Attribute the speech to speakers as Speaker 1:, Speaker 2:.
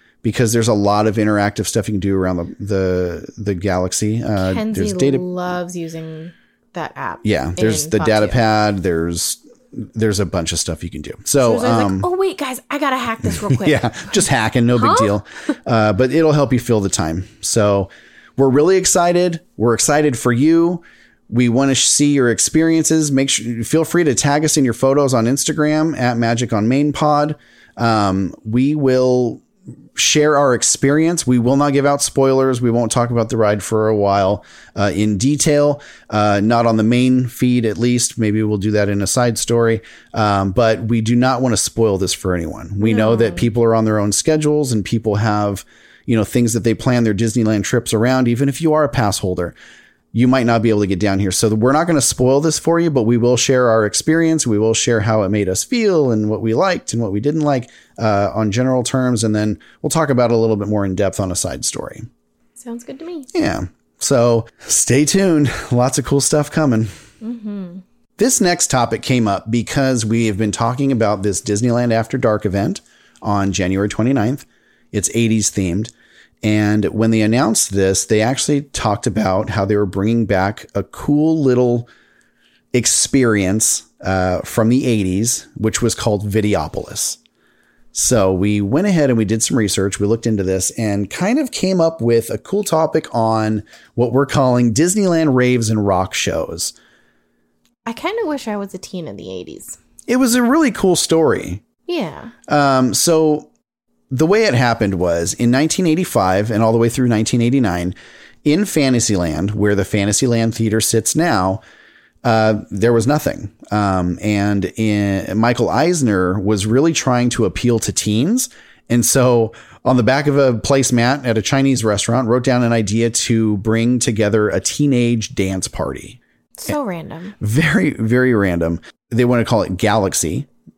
Speaker 1: because there's a lot of interactive stuff you can do around the the, the galaxy. Uh,
Speaker 2: Kenzie
Speaker 1: there's data,
Speaker 2: loves using that app.
Speaker 1: yeah. There's the data pad. There's there's a bunch of stuff you can do. So
Speaker 2: So
Speaker 1: um,
Speaker 2: like, oh wait, guys, I gotta hack this real quick.
Speaker 1: yeah, just hacking, no big deal. Uh, but it'll help you fill the time. So we're really excited. We're excited for you. We want to see your experiences. Make sure feel free to tag us in your photos on Instagram at Magic on Main Pod. Um, we will share our experience. We will not give out spoilers. We won't talk about the ride for a while uh, in detail, uh, not on the main feed at least. Maybe we'll do that in a side story. Um, but we do not want to spoil this for anyone. We know that people are on their own schedules and people have, you know, things that they plan their Disneyland trips around. Even if you are a pass holder, you might not be able to get down here. So we're not going to spoil this for you, but we will share our experience. We will share how it made us feel and what we liked and what we didn't like uh, on general terms. And then we'll talk about it a little bit more in depth on a side story.
Speaker 2: Sounds good to me.
Speaker 1: Yeah. So stay tuned. Lots of cool stuff coming. This next topic came up because we have been talking about this Disneyland After Dark event on January 29th. It's 80s themed. And when they announced this, they actually talked about how they were bringing back a cool little experience uh, from the 80s, which was called Videopolis. So we went ahead and we did some research. We looked into this and kind of came up with a cool topic on what we're calling Disneyland raves and rock shows.
Speaker 2: I kind of wish I was a teen in the 80s.
Speaker 1: It was a really cool story.
Speaker 2: Yeah.
Speaker 1: Um, so the way it happened was in 1985 and all the way through 1989 in Fantasyland, where the Fantasyland Theater sits now, uh, there was nothing. Um, and in, Michael Eisner was really trying to appeal to teens. And so on the back of a placemat at a Chinese restaurant, wrote down an idea to bring together a teenage dance party
Speaker 2: So random.
Speaker 1: very very random they want to call it galaxy